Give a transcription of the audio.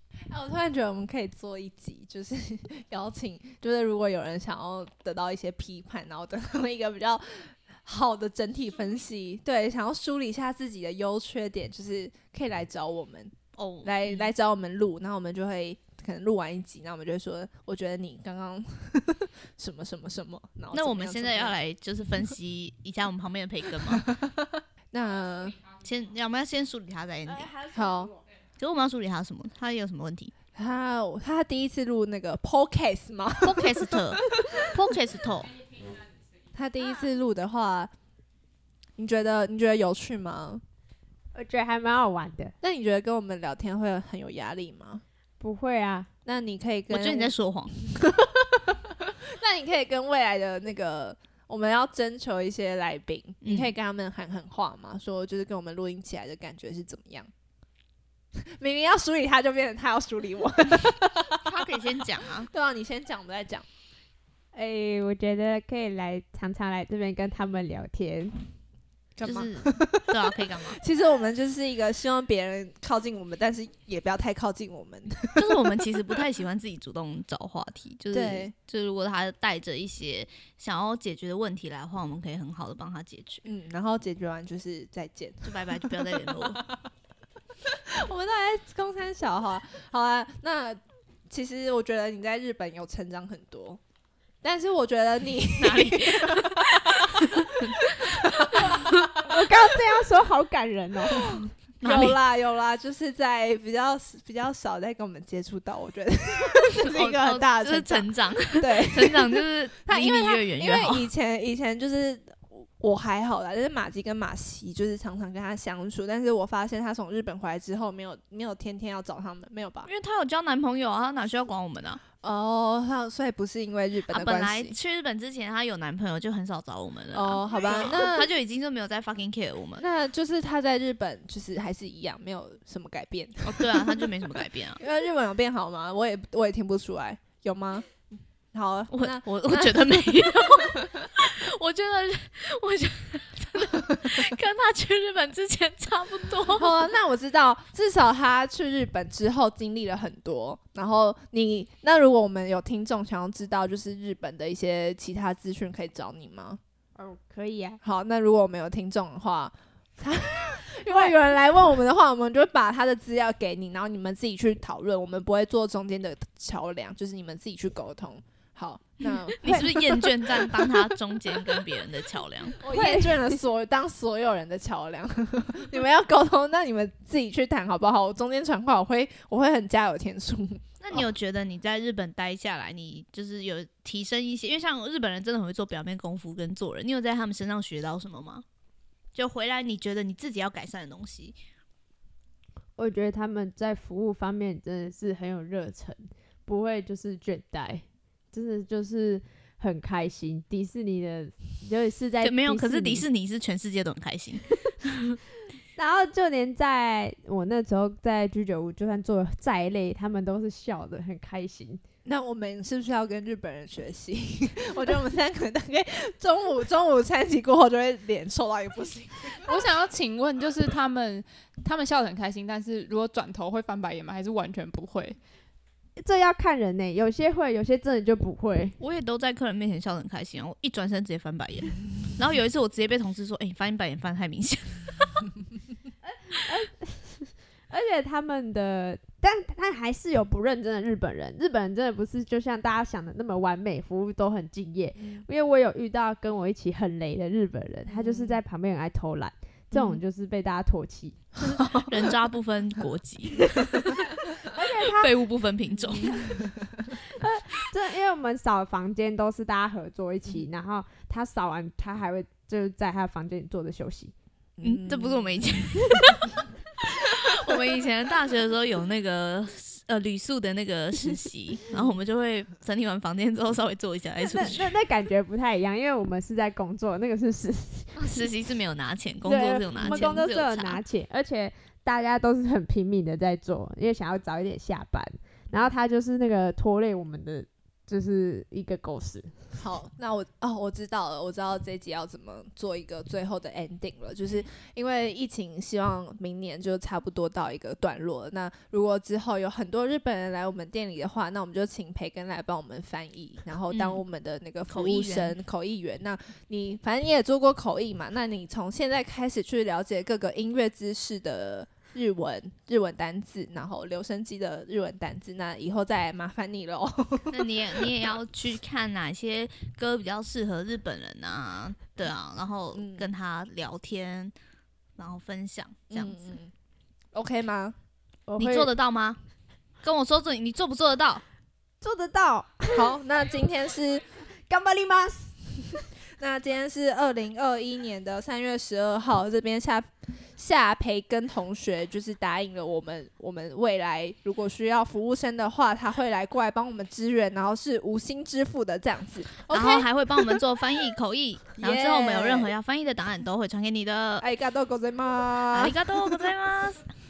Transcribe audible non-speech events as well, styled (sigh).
哎，我突然觉得我们可以做一集，就是 (laughs) 邀请，就是如果有人想要得到一些批判，然后得到一个比较好的整体分析，对，想要梳理一下自己的优缺点，就是可以来找我们，哦，来嗯来找我们录，然后我们就会。可能录完一集，那我们就会说，我觉得你刚刚 (laughs) 什么什么什么。然后那怎我么们样现怎在么要样来就是分析一下我们旁边的培根嘛，那先要不要先梳理他再点？好，可是我们要梳理他什么？他有什么问题他他第一次录那个 podcast 吗？ (laughs) ？Podcast，Podcast，他第一次录的话，你觉得你觉得有趣吗？我觉呃得还蛮好玩的。那你觉得跟我们聊天会很有压力吗？不会啊，那你可以我跟，觉得你在说谎。那你可以跟未来的那个，我们要征求一些来宾，你嗯可以跟他们喊喊话吗？说就是跟我们录音起来的感觉是怎么样？ (laughs) 明明要梳理他，就变成他要梳理我。 (laughs) 他可以先讲啊，对啊，你先讲，我们再讲。哎、我觉得可以来常常来这边跟他们聊天。 (laughs) 就 (laughs) 干嘛？是对啊，可以干嘛？其实我们就是一个希望别人靠近我们，但是也不要太靠近我们。就是我们其实不太喜欢自己主动找话题，就是对就是如果他带着一些想要解决的问题来的话，我们可以很好的帮他解决，嗯， (laughs) 然后解决完就是再见。就拜拜，就不要再联络了。 (laughs) 我们都还在公山小哈，好啊。那其实我觉得你在日本有成长很多，但是我觉得你 (laughs) 哪里？我刚刚这样说好感人哦，哪里有啦有啦，就是在比较比较少在跟我们接触到，我觉 (laughs) 得这是一个很大哦的就是成长。成长，对，成长就是 (laughs) 他离因为你他越远因越好为。以前以前就是我我还好啦，但是马吉跟马西就是常常跟他相处，但是我发现他从日本回来之后，没有没有天天要找他们，没有吧因？为她有交男朋友啊，她哪需要管我们啊？哦，他所以不是因为日本啊，的本关来系。去日本之前，她有男朋友就很少找我们了啊、哦，好吧，那她就已经就没有在 fucking care 我们。那就是他在日本就是还是一样，没有什么改变。哦，对啊，她就没什么改变啊。因为日本有变好吗？我也我也听不出来，有吗？好，我那我我觉得没有， (laughs) 我觉得我觉得跟他去日本之前差不多。好啊，那我知道，至少他去日本之后经历了很多。然后你那如果我们有听众想要知道，就是日本的一些其他资讯，可以找你吗？哦，可以啊，好，那如果我们有听众的话， (laughs) 他如果有人来问我们的话，我们就会把他的资料给你，然后你们自己去讨论，我们不会做中间的桥梁，就是你们自己去沟通。好，那 (laughs) 你是不是厌倦在当他中间跟别人的桥梁？我厌倦了所当所有人的桥梁。 (laughs) 你们要沟通，那你们自己去谈好不好？我中间传话，我会我会很加油添醋。 (laughs) (laughs) 那你有觉得你在日本待下来，你就是有提升一些？因为像日本人真的很会做表面功夫跟做人，你有在他们身上学到什么吗？就回来你觉得你自己要改善的东西，我觉得他们在服务方面真的是很有热忱，不会就是倦怠，真的就是很开心。迪士尼的，尤其是在就没有。可是迪尼，士尼是全世界都很开心，然后就连在我那时候在居酒屋，就算做得再累，他们都是笑的，很开心。那我们是不是要跟日本人学习？ (laughs) 我觉得我们三个大概中午中午餐起过后就会脸臭到一个不行。我想要请问，就是他们他们笑得很开心，但是如果转头会翻白眼吗？还是完全不会？这要看人呢、有些会，有些真的就不会。我也都在客人面前笑得很开心啊！我一转身直接翻白眼， (laughs) 然后有一次我直接被同事说：“哎、你翻白眼翻得太明显。而且他们的，但但还是有不认真的日本人。日本人真的不是就像大家想的那么完美，服务都很敬业。因为我有遇到跟我一起很雷的日本人，他就是在旁边很爱偷懒，这种就是被大家唾弃。 (laughs) 人渣不分国 (laughs) 籍，而且他废物不分品种。嗯这因为我们扫房间都是大家合作一起，然后他扫完他还会就是在他的房间里坐着休息。 (laughs) 嗯，这不是我们 (laughs) 以前，我们以前大学的时候有那个呃旅宿的那个实 (laughs) 习，然后我们就会整理完房间之后稍微坐一下再哎出那去。那那感觉不太一样，因为我们是在工作， (laughs) 那个哦是实实习是没有拿钱，工对，作是有拿我钱，们工作是是有差拿。钱，而且大家都是很拼命的在做，因为想要早一点下班。然后他就是那个拖累我们的，就是一个狗屎。好，那我哦，我知道了，我知道这一集要怎么做一个最后的 ending 了，就是因为疫情，希望明年就差不多到一个段落了。那如果之后有很多日本人来我们店里的话，那我们就请培根来帮我们翻译，然后当嗯我们的那个服口译务生、口译员。那你反正你也做过口译嘛，那你从现在开始去了解各个音乐知识的。日文日文单字，然后留声机的日文单字，那以后再麻烦你喽。 (laughs) 那你也你也要去看哪些歌比较适合日本人啊？对啊，然后嗯跟他聊天，然后分享这样嗯，子嗯嗯 OK 吗？我你会做得到吗？跟我说做你做不做得到？做得 (laughs) 到，好，那今天是，干巴利吗？ (laughs) 那今天是二零二一年的三月十二号，这边夏夏培根同学就是答应了我们，我们未来如果需要服务生的话，他会来过来帮我们支援，然后是无薪支付的这样子。然后 OK，还会帮我们做翻译口译，然后之后我们有任何要翻译的档案都会传给你的。ありがとうございまありす，がとうございます。